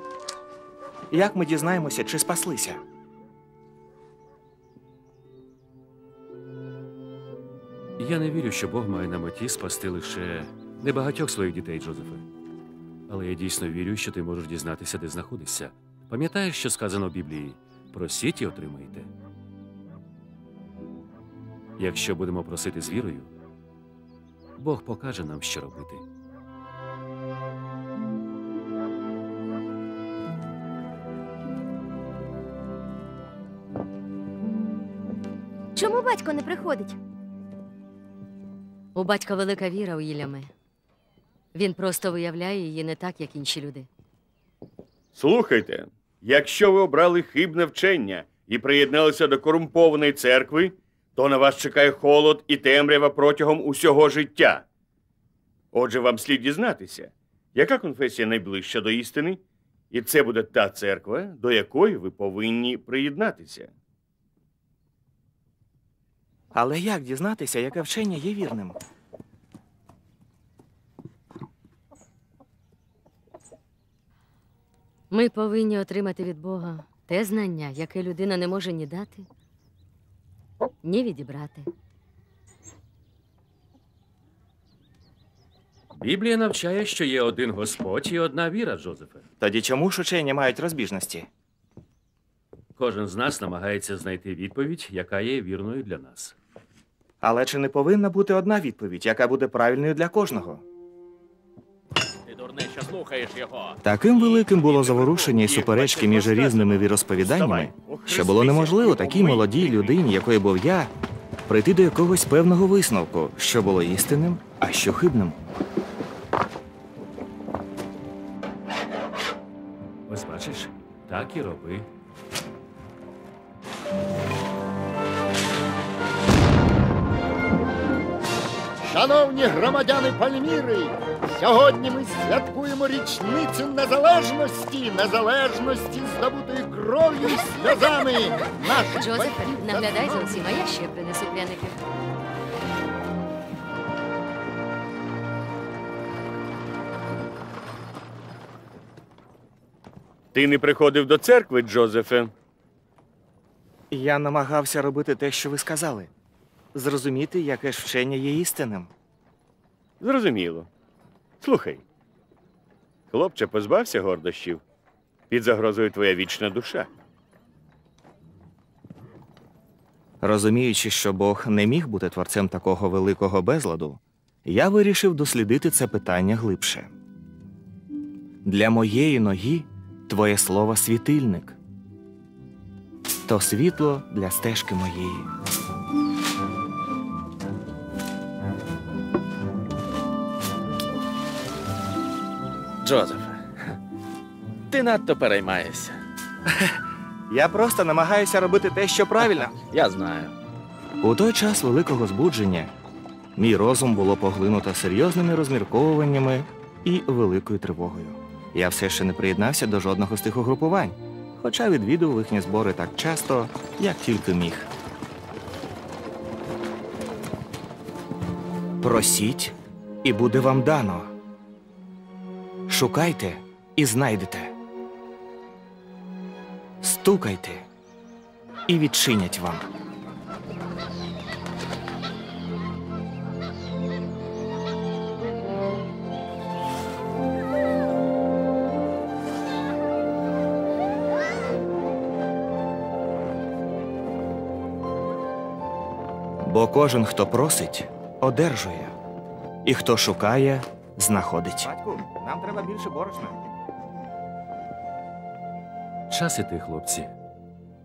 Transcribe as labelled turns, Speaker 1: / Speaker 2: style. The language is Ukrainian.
Speaker 1: як ми дізнаємося, чи спаслися?
Speaker 2: Я не вірю, що Бог має на меті спасти лише небагатьох своїх дітей, Джозефе. Але я дійсно вірю, що ти можеш дізнатися, де знаходишся. Пам'ятаєш, що сказано в Біблії? Просіть і отримаєте. Якщо будемо просити з вірою, Бог покаже нам, що робити.
Speaker 3: Батько не приходить?
Speaker 4: У батька велика віра у Іллями. Він просто виявляє її не так, як інші люди.
Speaker 5: Слухайте, якщо ви обрали хибне вчення і приєдналися до корумпованої церкви, то на вас чекає холод і темрява протягом усього життя. Отже, вам слід дізнатися, яка конфесія найближча до істини, і це буде та церква, до якої ви повинні приєднатися.
Speaker 1: Але як дізнатися, яке вчення є вірним?
Speaker 4: Ми повинні отримати від Бога те знання, яке людина не може ні дати, ні відібрати.
Speaker 2: Біблія навчає, що є один Господь і одна віра, Джозефе.
Speaker 1: Тоді чому ж учення мають розбіжності?
Speaker 2: Кожен з нас намагається знайти відповідь, яка є вірною для нас.
Speaker 1: Але чи не повинна бути одна відповідь, яка буде правильною для кожного?
Speaker 6: Ти дурне, що слухаєш його.
Speaker 1: Таким великим було заворушення і суперечки між різними віросповіданнями, що було неможливо такій молодій людині, якою був я, прийти до якогось певного висновку, що було істинним, а що хибним.
Speaker 2: Ось бачиш, так і роби.
Speaker 7: Шановні громадяни Пальміри, сьогодні ми святкуємо річницю незалежності, незалежності здобутої кров'ю і сльозами наших
Speaker 4: Джозефе,
Speaker 7: батьків та
Speaker 4: наглядай за
Speaker 7: сестер.
Speaker 4: усім, а я ще принесу пряників.
Speaker 5: Ти не приходив до церкви, Джозефе?
Speaker 1: Я намагався робити те, що ви сказали. Зрозуміти, яке ж вчення є істинним.
Speaker 5: Зрозуміло. Слухай. Хлопче, позбався гордощів. Під загрозою твоя вічна душа.
Speaker 1: Розуміючи, що Бог не міг бути творцем такого великого безладу, я вирішив дослідити це питання глибше. Для моєї ноги твоє слово світильник. То світло для стежки моєї.
Speaker 6: Джозефе, ти надто переймаєшся.
Speaker 1: Я просто намагаюся робити те, що правильно.
Speaker 6: Я знаю.
Speaker 1: У той час великого збудження мій розум було поглинуто серйозними розмірковуваннями і великою тривогою. Я все ще не приєднався до жодного з тих угрупувань, хоча відвідував їхні збори так часто, як тільки міг. Просіть, і буде вам дано. Шукайте і знайдете. Стукайте і відчинять вам. Бо кожен, хто просить, одержує, і хто шукає, знаходить. Батьку, нам треба більше борошна.
Speaker 2: Час іти, хлопці.